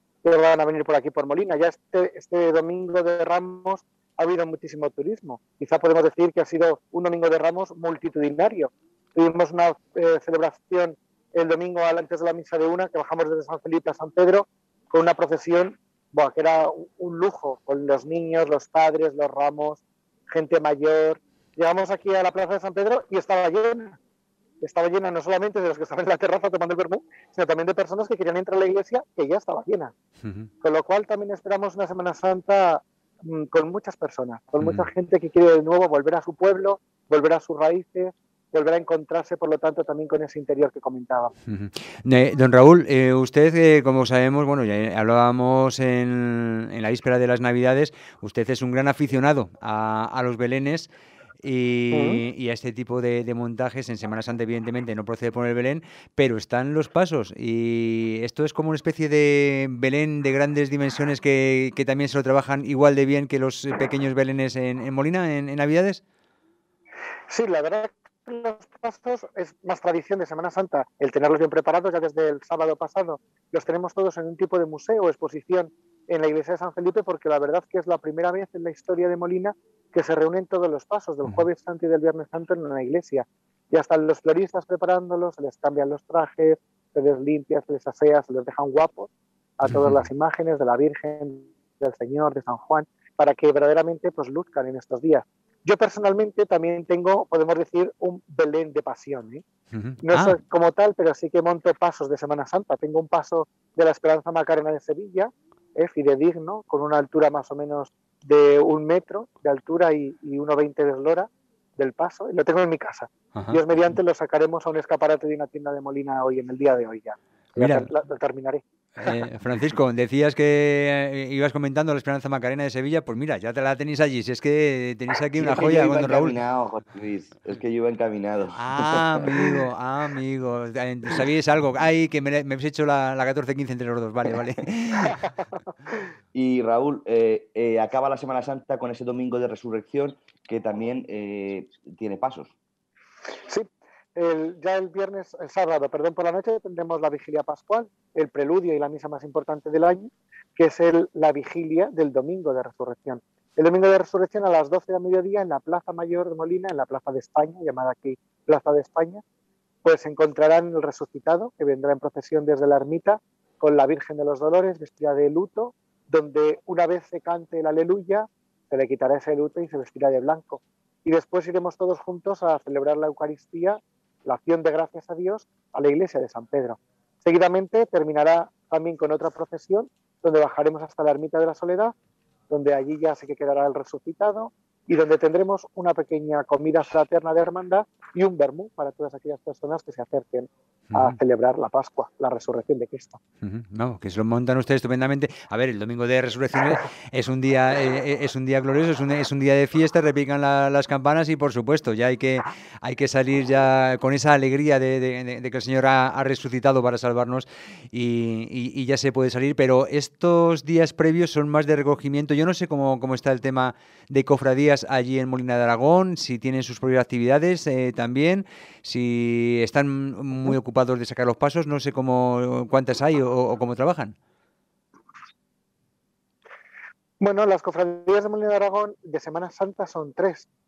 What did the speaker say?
que van a venir por aquí por Molina. Ya este, este domingo de Ramos ha habido muchísimo turismo. Quizá podemos decir que ha sido un domingo de Ramos multitudinario. Tuvimos una eh, celebración el domingo antes de la misa de una, que bajamos desde San Felipe a San Pedro, con una procesión que era un lujo, con los niños, los padres, los ramos, gente mayor. Llegamos aquí a la plaza de San Pedro y estaba llena. Estaba llena no solamente de los que estaban en la terraza tomando el vermú, sino también de personas que querían entrar a la iglesia, que ya estaba llena. Con lo cual también esperamos una Semana Santa mm, con muchas personas, con mucha gente que quiere de nuevo volver a su pueblo, volver a sus raíces, volver a encontrarse, por lo tanto, también con ese interior que comentaba. don Raúl, eh, usted, eh, como sabemos, bueno, ya hablábamos en, la víspera de las Navidades, usted es un gran aficionado a, los belenes. Y, a este tipo de, montajes en Semana Santa evidentemente no procede por el Belén, pero están los pasos y esto es como una especie de Belén de grandes dimensiones que, también se lo trabajan igual de bien que los pequeños Belenes en, Molina en, en, Navidades. Sí, la verdad los pasos es más tradición de Semana Santa el tenerlos bien preparados. Ya desde el sábado pasado los tenemos todos en un tipo de museo o exposición en la iglesia de San Felipe, porque la verdad que es la primera vez en la historia de Molina que se reúnen todos los pasos del Jueves Santo y del Viernes Santo en una iglesia. Ya están los floristas preparándolos, se les cambian los trajes, se les limpia, se les asea, se les dejan guapos a todas las imágenes de la Virgen, del Señor, de San Juan, para que verdaderamente pues luzcan en estos días. Yo personalmente también tengo, podemos decir, un Belén de pasión. ¿eh? No ah. como tal, pero sí que monto pasos de Semana Santa. Tengo un paso de la Esperanza Macarena de Sevilla, ¿eh? fidedigno, con una altura más o menos de un metro de altura y, y 1,20 de eslora del paso, y lo tengo en mi casa. Dios mediante lo sacaremos a un escaparate de una tienda de Molina hoy, en el día de hoy ya. Mira, lo terminaré. Eh, Francisco, decías que eh, ibas comentando la Esperanza Macarena de Sevilla, pues mira, ya te la tenéis allí, si es que tenéis aquí una joya con Raúl. es que yo iba encaminado. Ah, amigo, ah, amigo, sabíais algo, ay, que me, me habéis hecho la, la 14-15 entre los dos, vale, vale. y Raúl, eh, acaba la Semana Santa con ese domingo de resurrección que también tiene pasos. Sí, ya el viernes, el sábado, perdón, por la noche tendremos la vigilia pascual, el preludio y la misa más importante del año, que es el, la vigilia del domingo de resurrección. El domingo de resurrección a las 12 de mediodía en la Plaza Mayor de Molina, en la Plaza de España, llamada aquí Plaza de España, pues encontrarán el resucitado que vendrá en procesión desde la ermita con la Virgen de los Dolores vestida de luto, donde una vez se cante el aleluya, se le quitará ese luto y se vestirá de blanco. Y después iremos todos juntos a celebrar la Eucaristía la acción de gracias a Dios a la iglesia de San Pedro. Seguidamente terminará también con otra procesión donde bajaremos hasta la ermita de la Soledad, donde allí ya sé que quedará el resucitado y donde tendremos una pequeña comida fraterna de hermandad y un vermú para todas aquellas personas que se acerquen a celebrar la Pascua, la resurrección de Cristo. Vamos, que se lo montan ustedes estupendamente. A ver, el domingo de resurrección es un día, eh, eh, es un día glorioso, es un, es un día de fiesta, repican las campanas y por supuesto ya hay que, hay que salir ya con esa alegría de, que el Señor ha, resucitado para salvarnos y, ya se puede salir, pero estos días previos son más de recogimiento. Yo no sé cómo, cómo está el tema de cofradías allí en Molina de Aragón, si tienen sus propias actividades eh, también, si están muy ocupados de sacar los pasos, no sé cómo cuántas hay o, cómo trabajan. Bueno, las cofradías de Molina de Aragón de Semana Santa son tres.